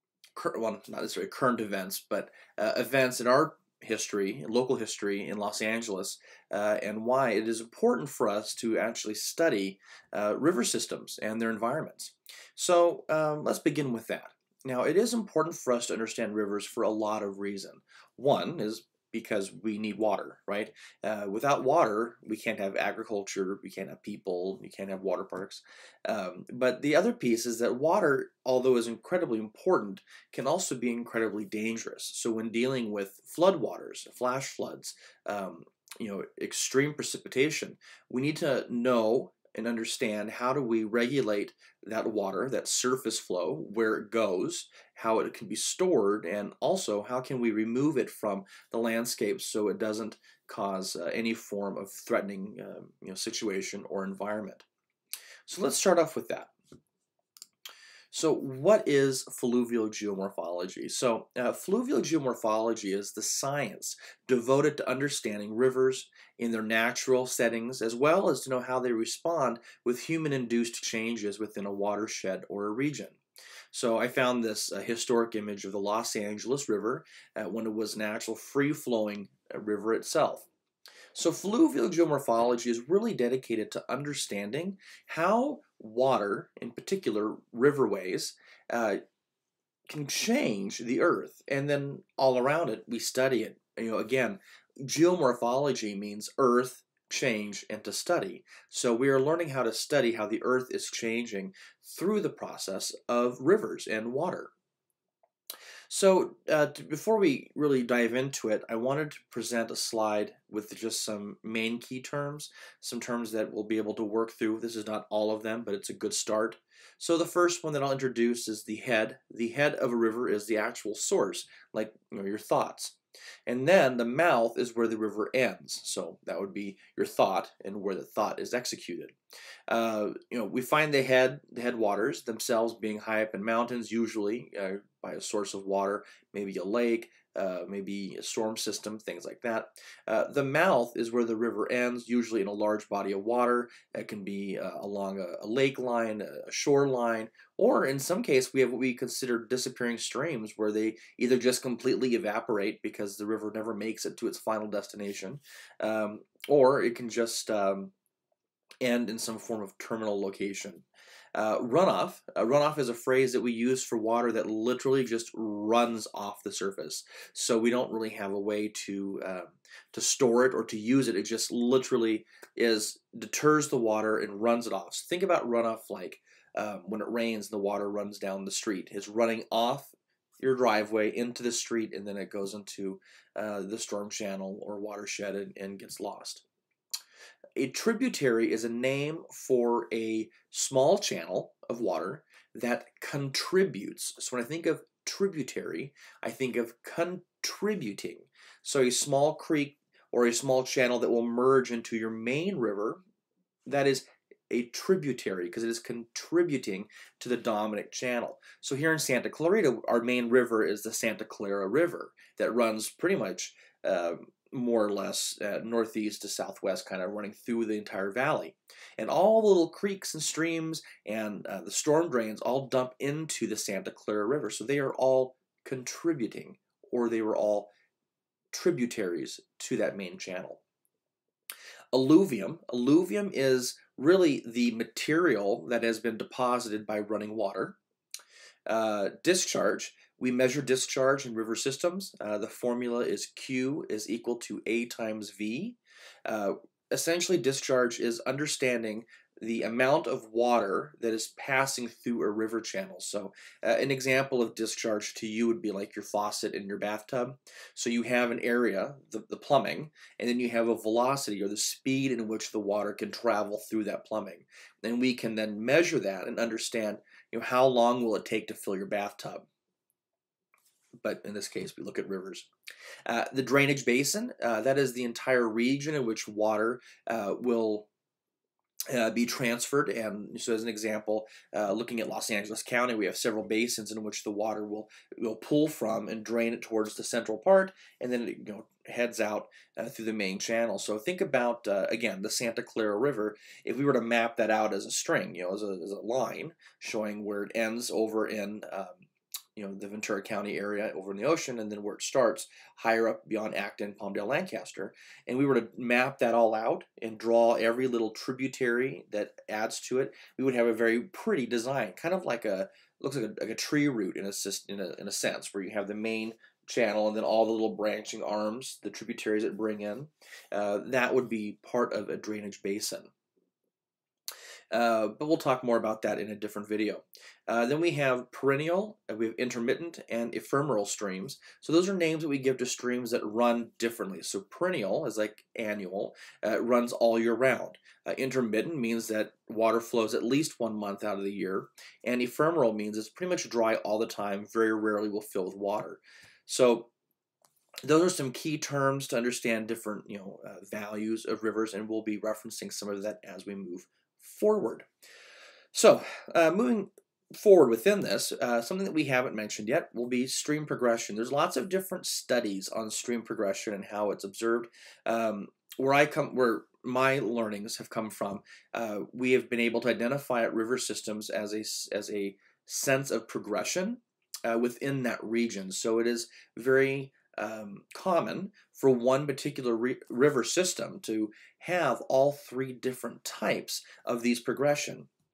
well, not necessarily current events, but events in our history, local history in Los Angeles, uh, and why it is important for us to actually study uh, river systems and their environments. So um, let's begin with that. Now, it is important for us to understand rivers for a lot of reason. One is because we need water, right? Uh, without water, we can't have agriculture, we can't have people, we can't have water parks. Um, but the other piece is that water, although is incredibly important, can also be incredibly dangerous. So when dealing with floodwaters, flash floods, um, you know, extreme precipitation, we need to know and understand how do we regulate that water, that surface flow, where it goes, how it can be stored, and also how can we remove it from the landscape so it doesn't cause uh, any form of threatening uh, you know, situation or environment. So let's start off with that. So what is fluvial geomorphology? So uh, fluvial geomorphology is the science devoted to understanding rivers in their natural settings as well as to know how they respond with human-induced changes within a watershed or a region. So I found this uh, historic image of the Los Angeles River uh, when it was an actual free-flowing uh, river itself. So fluvial geomorphology is really dedicated to understanding how water, in particular riverways, uh, can change the earth. And then all around it, we study it. You know, again, geomorphology means earth, change, and to study. So we are learning how to study how the earth is changing through the process of rivers and water. So uh, before we really dive into it, I wanted to present a slide with just some main key terms, some terms that we'll be able to work through. This is not all of them, but it's a good start. So the first one that I'll introduce is the head. The head of a river is the actual source, like you know, your thoughts. And then the mouth is where the river ends. So that would be your thought and where the thought is executed. Uh, you know, we find the head, the headwaters themselves being high up in mountains, usually uh, by a source of water, maybe a lake, uh, maybe a storm system, things like that. Uh, the mouth is where the river ends, usually in a large body of water. It can be uh, along a, a, lake line, a shoreline, or in some case, we have what we consider disappearing streams where they either just completely evaporate because the river never makes it to its final destination, um, or it can just um, end in some form of terminal location. Uh, runoff. Uh, runoff is a phrase that we use for water that literally just runs off the surface. So we don't really have a way to uh, to store it or to use it. It just literally is deters the water and runs it off. So think about runoff like um, when it rains, the water runs down the street. It's running off your driveway into the street, and then it goes into uh, the storm channel or watershed and, and gets lost. A tributary is a name for a small channel of water that contributes. So when I think of tributary, I think of contributing. So a small creek or a small channel that will merge into your main river that is a tributary because it is contributing to the dominant channel. So here in Santa Clarita, our main river is the Santa Clara River that runs pretty much uh, more or less uh, northeast to southwest, kind of running through the entire valley. And all the little creeks and streams and uh, the storm drains all dump into the Santa Clara River. So they are all contributing, or they were all tributaries to that main channel. Alluvium. Alluvium is really the material that has been deposited by running water. Uh, discharge we measure discharge in river systems. Uh, the formula is Q is equal to A times V. Uh, essentially, discharge is understanding the amount of water that is passing through a river channel. So uh, an example of discharge to you would be like your faucet in your bathtub. So you have an area, the, the plumbing, and then you have a velocity or the speed in which the water can travel through that plumbing. And we can then measure that and understand you know, how long will it take to fill your bathtub but in this case, we look at rivers. Uh, the drainage basin, uh, that is the entire region in which water uh, will uh, be transferred. And so, as an example, uh, looking at Los Angeles County, we have several basins in which the water will will pull from and drain it towards the central part, and then it you know heads out uh, through the main channel. So think about again the Santa Clara River. If we were to map that out as a string, you know, as a, as a line showing where it ends over in um, you know the Ventura County area over in the ocean, and then where it starts higher up beyond Acton, Palmdale, Lancaster, and we were to map that all out and draw every little tributary that adds to it, we would have a very pretty design, kind of like a looks like a, like a tree root in a, in a in a sense, where you have the main channel and then all the little branching arms, the tributaries that bring in. Uh, that would be part of a drainage basin. Uh, but we'll talk more about that in a different video. Uh, then we have perennial, we have intermittent, and ephemeral streams. So those are names that we give to streams that run differently. So perennial is like annual, uh, runs all year round. Uh, intermittent means that water flows at least one month out of the year, and ephemeral means it's pretty much dry all the time, very rarely will fill with water. So those are some key terms to understand different you know uh, values of rivers, and we'll be referencing some of that as we move forward. So, uh, moving forward within this, uh, something that we haven't mentioned yet will be stream progression. There's lots of different studies on stream progression and how it's observed. Um, where I come, where my learnings have come from, uh, we have been able to identify at river systems as a as a sense of progression uh, within that region. So it is very um, common for one particular river system to have all three different types of these progression.